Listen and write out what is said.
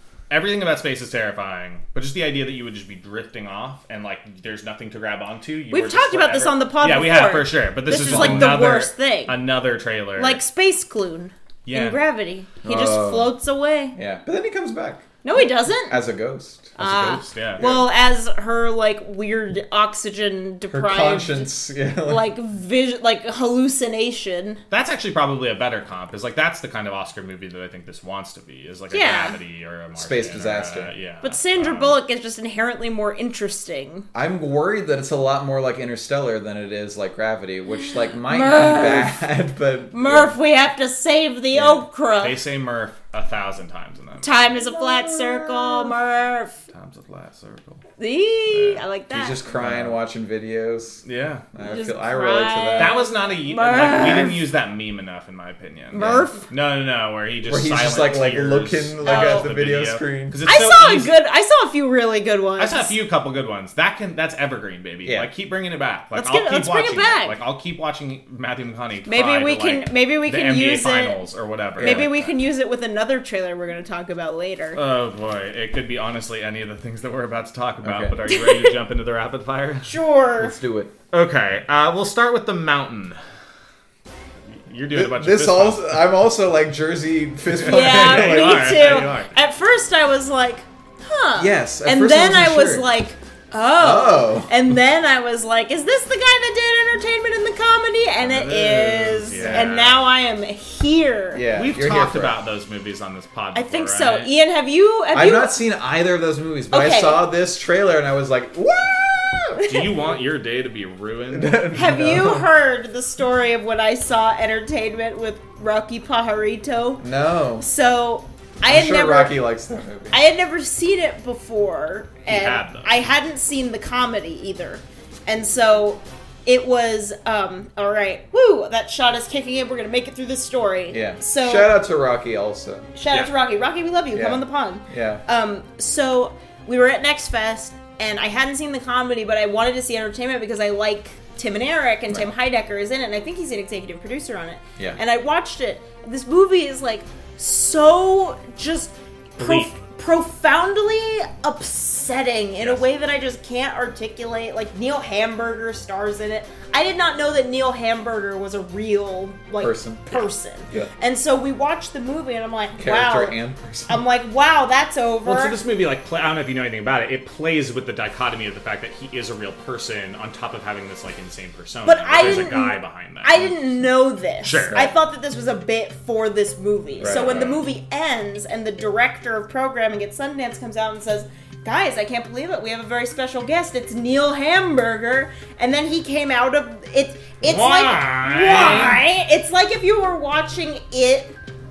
Everything about space is terrifying, but just the idea that you would just be drifting off and like there's nothing to grab onto. You We've were just talked about this whatever- on the pod Yeah, we have before. for sure. But this, This is, is, just like, the another- worst thing. Another trailer. Like Space Clune Yeah. in Gravity. He just Oh. floats away. yeah. But then he comes back No, he doesn't. as a ghost. Ah. Well, as her like weird oxygen her deprived, conscience. Yeah. like vision, like hallucination. that's actually probably a better comp. Is like that's the kind of Oscar movie that I think this wants to be. Is like Yeah. a Gravity or a Martian Space or a- disaster. yeah. But Sandra um, Bullock is just inherently more interesting. I'm worried that it's a lot more like Interstellar than it is like Gravity, which like might Murph. be bad, but Murph, we have to save the okra. They say Murph a thousand times in that. Time is a flat circle, Murph. Times a flat circle. Eee, I like that. he's just crying watching videos. Yeah, I Just feel I relate to crying. that. That was not a like, Murph. we didn't use that meme enough in my opinion. Murph? No, no, no. Where he just Where he's just, silent like- like, tears looking, like, at of the video screen. 'Cause it's I so saw easy- a good. I saw a few really good ones. I saw a few couple good ones. That can that's evergreen, baby. Like keep bringing it back. Like Let's I'll get- keep let's bring it watching back. Like I'll keep watching Matthew McConaughey. Maybe cry we to, can- like, maybe we the can NBA use it- finals or whatever. Maybe Like we that. can use it with another trailer we're going to talk about later. Oh boy, it could be honestly any of the things that we're about to talk about. Okay. But are you ready to jump into the rapid fire? sure. Let's do it. Okay, uh, we'll start with the mountain. You're doing a bunch of This fist also, I'm also like Jersey fist bump. Yeah, There you me are, there you are. too. At first, I was like, huh. Yes, at And first I then I wasn't was sure. like, oh. Oh. And then I was like, is this the guy that did entertainment in the comedy? And it is. yeah. And now I am here. We've you're here talked for it. about those movies on this podcast. I think so. Ian, have you? Have I've you? not seen either of those movies, but Okay. I saw this trailer and I was like, "What?" Do you want your day to be ruined? have you heard the story of when I saw entertainment with Rocky Pajarito? No, So I I'm had sure never. Rocky likes that movie. I had never seen it before, You and have, though. I hadn't seen the comedy either, and so it was um all right. Woo! That shot is kicking in. We're gonna make it through this story. Yeah. So shout out to Rocky also. shout out to Rocky. Rocky, we love you. Come Yeah. on the pond. Yeah. Um. So we were at Next Fest, and I hadn't seen the comedy, but I wanted to see entertainment because I like Tim and Eric, and Tim Heidecker is in it, and I think he's an executive producer on it. Yeah. And I watched it. This movie is like so just prof- Bleak. profoundly upsetting in a way that I just can't articulate. Like Neil Hamburger stars in it. I did not know that Neil Hamburger was a real like Person. person. Yeah. And so we watched the movie, and I'm like, Character wow. and person. I'm like, wow, that's over. Well, so this movie, like, play, I don't know if you know anything about it. It plays with the dichotomy of the fact that he is a real person, on top of having this like insane persona. But I there's didn't. a guy behind that. I didn't know this. Sure. I thought that this was a bit for this movie. so Right, when the right. movie ends and the director of programming at Sundance comes out and says, "Guys, I can't believe it. We have a very special guest. It's Neil Hamburger." And then he came out of it. It's like Why? why? It's like if you were watching it